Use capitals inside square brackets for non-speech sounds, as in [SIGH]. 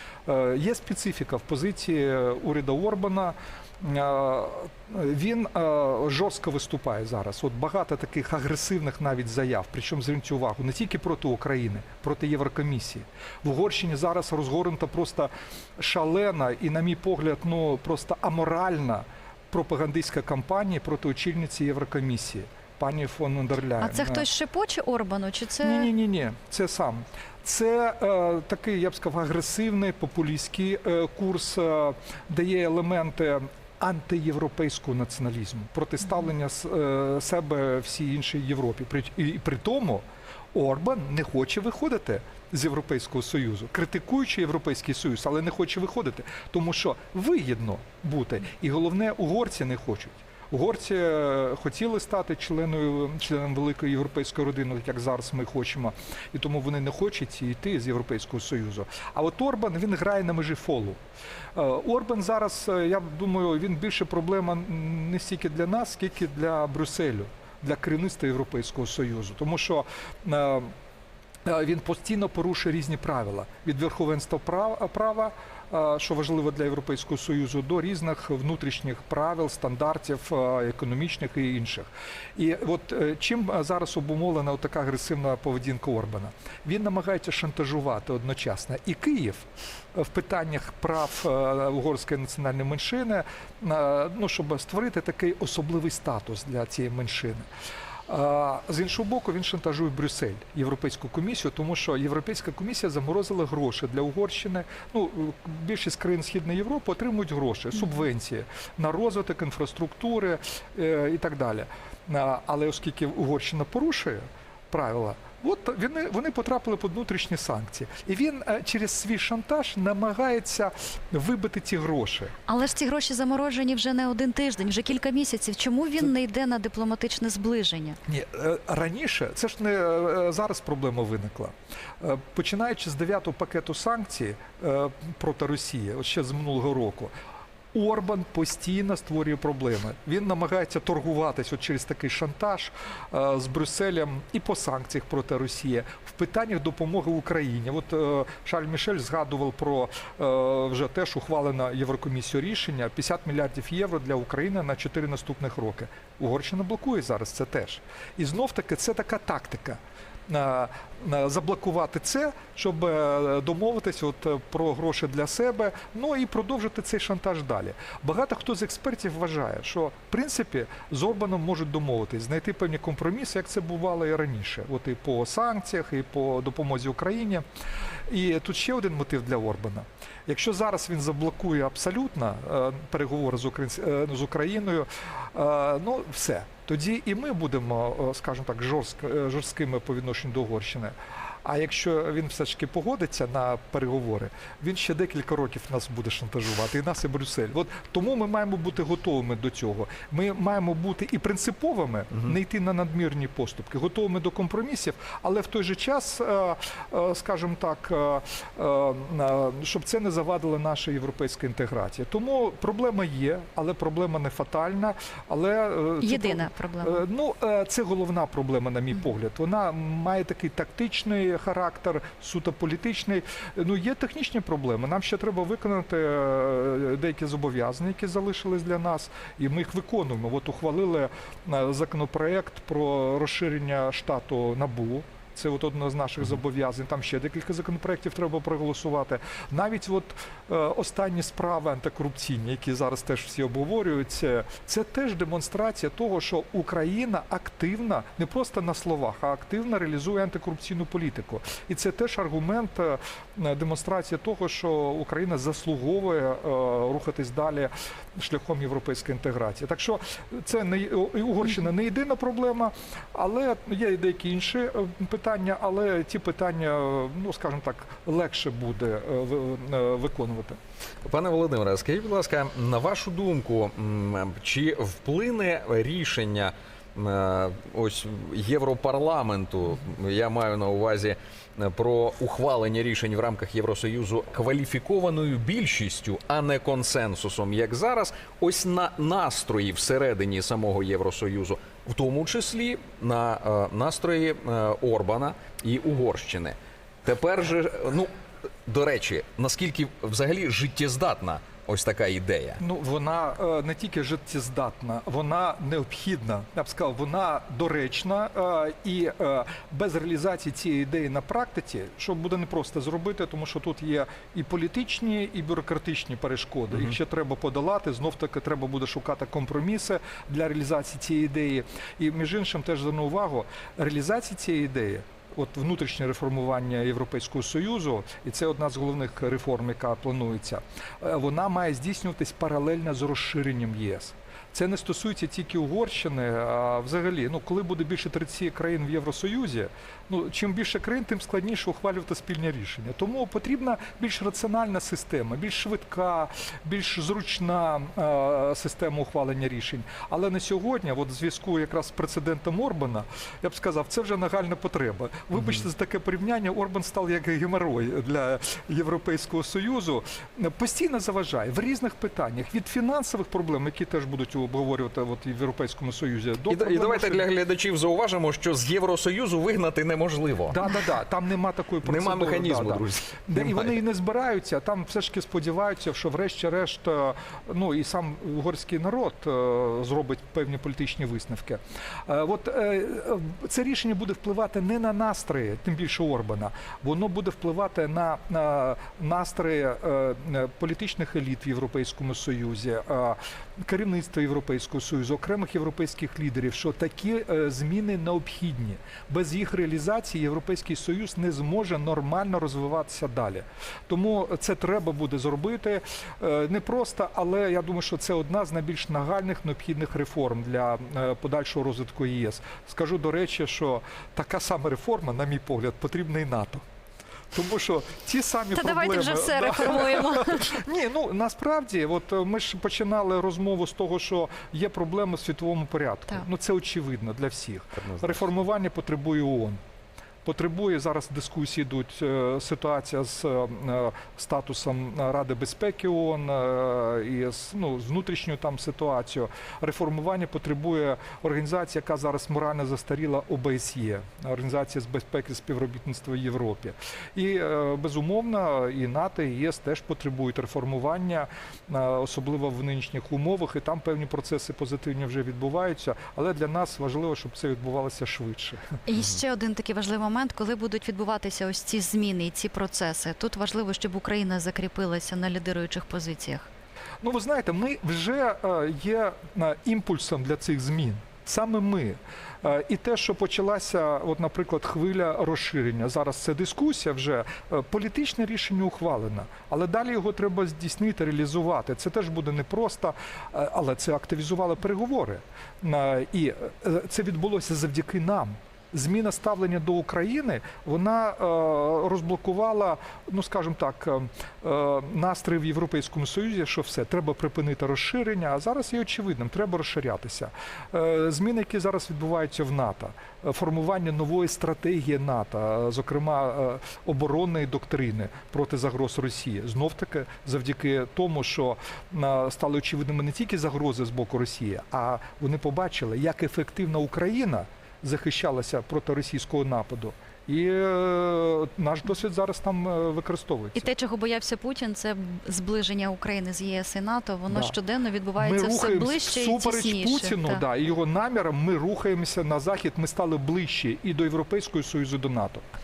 Е, Є специфіка в позиції уряду Орбана. Е, Він е, жорстко виступає зараз. От багато таких агресивних навіть заяв. Причому зверніть увагу не тільки проти України, проти Єврокомісії. В Угорщині зараз розгорнута просто шалена і, на мій погляд, ну просто аморальна пропагандистська кампанія проти очільниці Єврокомісії, пані фон дер А це хтось шепоче Орбану? Чи це Ні, ні, ні, ні, це сам. Це е, такий, я б сказав, агресивний популістський е, курс, е, дає елементи антиєвропейського націоналізму, протиставлення е, себе всій іншій Європі. При, і, і при тому Орбан не хоче виходити з Європейського Союзу, критикуючи Європейський Союз, але не хоче виходити, тому що вигідно бути. І головне, угорці не хочуть. Угорці е, хотіли стати членою членом великої європейської родини, як зараз ми хочемо, і тому вони не хочуть йти з Європейського Союзу. А от Орбан він грає на межі фолу. Е, Орбан зараз, е, я думаю, він більше проблема не стільки для нас, скільки для Брюсселю, для керівництва Європейського Союзу, тому що. Е, Е, Він постійно порушує різні правила від верховенства прав- права, е, що важливо для Європейського союзу, до різних внутрішніх правил, стандартів е, економічних і інших. І от е, чим е, зараз обумовлена така агресивна поведінка Орбана? Він намагається шантажувати одночасно і Київ е, в питаннях прав е, угорської національної меншини, е, ну щоб створити такий особливий статус для цієї меншини. З іншого боку, він шантажує Брюссель, Європейську комісію, тому що Європейська комісія заморозила гроші для Угорщини. Ну, більшість країн Східної Європи отримують гроші, субвенції на розвиток інфраструктури е, і так далі. Але оскільки Угорщина порушує правила, от вони, вони потрапили під внутрішні санкції. І він е, через свій шантаж намагається вибити ті гроші. але ж ці гроші заморожені вже не один тиждень, вже кілька місяців. Чому він не йде на дипломатичне зближення? Ні, е, раніше це ж не е, зараз проблема виникла. Починаючи з дев'ятого пакету санкцій проти Росії, от ще з минулого року. Орбан постійно створює проблеми. Він намагається торгуватись от через такий шантаж е, з Брюсселем і по санкціях проти Росії в питаннях допомоги Україні. От е, Шарль Мішель згадував про е, вже теж ухвалено Єврокомісію рішення 50 мільярдів євро для України на 4 наступних роки. Угорщина блокує зараз це теж. І знов таки це така тактика. Е, е, Заблокувати це, щоб е, домовитись от про гроші для себе, ну і продовжити цей шантаж далі. Багато хто з експертів вважає, що в принципі з Орбаном можуть домовитись, знайти певні компроміси, як це бувало і раніше. От і по санкціях, і по допомозі Україні. І тут ще один мотив для Орбана. Якщо зараз він заблокує абсолютно переговори з, Україн- з Україною, ну все. Тоді і ми будемо, е, скажімо так, е, жорсткими по відношенню до Угорщини. А якщо він все ж таки погодиться на переговори, він ще декілька років нас буде шантажувати, і нас, і Брюссель. От тому ми маємо бути готовими до цього. Ми маємо бути і принциповими, не йти на надмірні поступки, готовими до компромісів, але в той же час, е, е, скажімо так, е, щоб це не завадило нашої європейської інтеграції. Тому проблема є, але проблема не фатальна. Але е, це Єдина проблема. Ну, це головна проблема, на мій погляд. Вона має такий тактичний характер, суто політичний. Ну, є технічні проблеми. Нам ще треба виконати е, деякі зобов'язання, які залишились для нас, і ми їх виконуємо. От ухвалили е, законопроект про розширення штату НАБУ. Це от одне з наших зобов'язань. Там ще декілька законопроєктів треба проголосувати. Навіть от е, останні справи антикорупційні, які зараз теж всі обговорюються, це, теж демонстрація того, що Україна активна, не просто на словах, а активно реалізує антикорупційну політику. І це теж аргумент, е, демонстрація того, що Україна заслуговує е, рухатись далі шляхом європейської інтеграції. Так що це не Угорщина не єдина проблема, але є і деякі інші е, питання, але ті питання, е, ну скажімо так, легше буде е, ви- е, виконувати. Пане Володимире, скажіть, будь ласка, на вашу думку, чи вплине рішення е, ось Європарламенту, я маю на увазі е, про ухвалення рішень в рамках Євросоюзу кваліфікованою більшістю, а не консенсусом, як зараз, ось на настрої всередині самого Євросоюзу, в тому числі на е, настрої е, Орбана і Угорщини. Тепер же, ну до речі, наскільки взагалі життєздатна ось така ідея? Ну вона е, не тільки життєздатна, вона необхідна. Я б сказав, вона доречна е, і е, без реалізації цієї ідеї на практиці, що буде непросто зробити, тому що тут є і політичні, і бюрократичні перешкоди. Їх ще треба подолати. Знов таки треба буде шукати компроміси для реалізації цієї ідеї. І між іншим теж зверну увагу, реалізація цієї ідеї. От внутрішнє реформування Європейського союзу, і це одна з головних реформ, яка планується. е, Вона має здійснюватись паралельно з розширенням ЄС. Це не стосується тільки Угорщини, а взагалі, ну коли буде більше 30 країн в Євросоюзі, ну чим більше країн, тим складніше ухвалювати спільні рішення. Тому потрібна більш раціональна система, більш швидка, більш зручна е, система ухвалення рішень. Але на сьогодні, от в зв'язку якраз з прецедентом Орбана, я б сказав, це вже нагальна потреба. Вибачте за таке порівняння, Орбан став як геморой для Європейського союзу. Постійно заважає в різних питаннях від фінансових проблем, які теж будуть обговорювати от, в Європейському Союзі, до І, і давайте для глядачів зауважимо, що з Євросоюзу вигнати неможливо. Да, да, да. Там нема такої процедури. Нема механізму, да, да. друзі. Де, і вони і не збираються. Там все ж таки сподіваються, що врешті-решт, е, ну і сам угорський народ е, зробить певні політичні висновки. Е, От це рішення буде впливати не на настрої, тим більше Орбана, воно буде впливати на, на настрої політичних еліт в Європейському Союзі, керівництва Європейського Союзу, окремих європейських лідерів, що такі е, зміни необхідні. Без їх реалізації Європейський Союз не зможе нормально розвиватися далі. Тому це треба буде зробити Е, не просто, але я думаю, що це одна з найбільш нагальних необхідних реформ для е, подальшого розвитку ЄС. Скажу до речі, що така сама реформа, на мій погляд, потрібна і НАТО. Тому що ті самі Та проблеми давайте вже все Да. реформуємо. [LAUGHS] Ні, ну насправді, от е, ми ж починали розмову з того, що є проблеми в світовому порядку. Так. Ну це очевидно для всіх. Реформування потребує ООН. Потребує зараз дискусії йдуть е, ситуація з е, статусом Ради безпеки ООН е, і з ну з внутрішньою там ситуацією. Реформування потребує організація, яка зараз морально застаріла ОБСЄ, Організація з безпеки співробітництва в Європі. І безумовно, і НАТО, і ЄС теж потребують реформування, особливо в нинішніх умовах. І там певні процеси позитивні вже відбуваються. Але для нас важливо, щоб це відбувалося швидше. І ще один такий важливий момент, коли будуть відбуватися ось ці зміни і ці процеси. Тут важливо, щоб Україна закріпилася на лідируючих позиціях. Ну, ви знаєте, ми вже е, є е, імпульсом для цих змін. Саме ми. Е, І те, що почалася, от, наприклад, хвиля розширення. Зараз це дискусія вже політичне рішення ухвалено, але далі його треба здійснити, реалізувати. Це теж буде непросто, але це активізувало переговори. І це відбулося завдяки нам. Зміна ставлення до України вона е, розблокувала, ну скажімо так, е, е, настрій в Європейському Союзі, що все треба припинити розширення. А зараз є очевидним, треба розширятися. Зміни, які зараз відбуваються в НАТО, формування нової стратегії НАТО, зокрема оборонної доктрини проти загроз Росії, знов таки завдяки тому, що стали очевидними не тільки загрози з боку Росії, а вони побачили, як ефективна Україна захищалася проти російського нападу. І е, наш досвід зараз там е, використовується. І те, чого боявся Путін, це зближення України з ЄС і НАТО. Воно Да. щоденно відбувається все рухаємось ближче і тісніше. Путіну, да. да, і його намірам ми рухаємося на захід. Ми стали ближче і до Європейського Союзу, і до НАТО.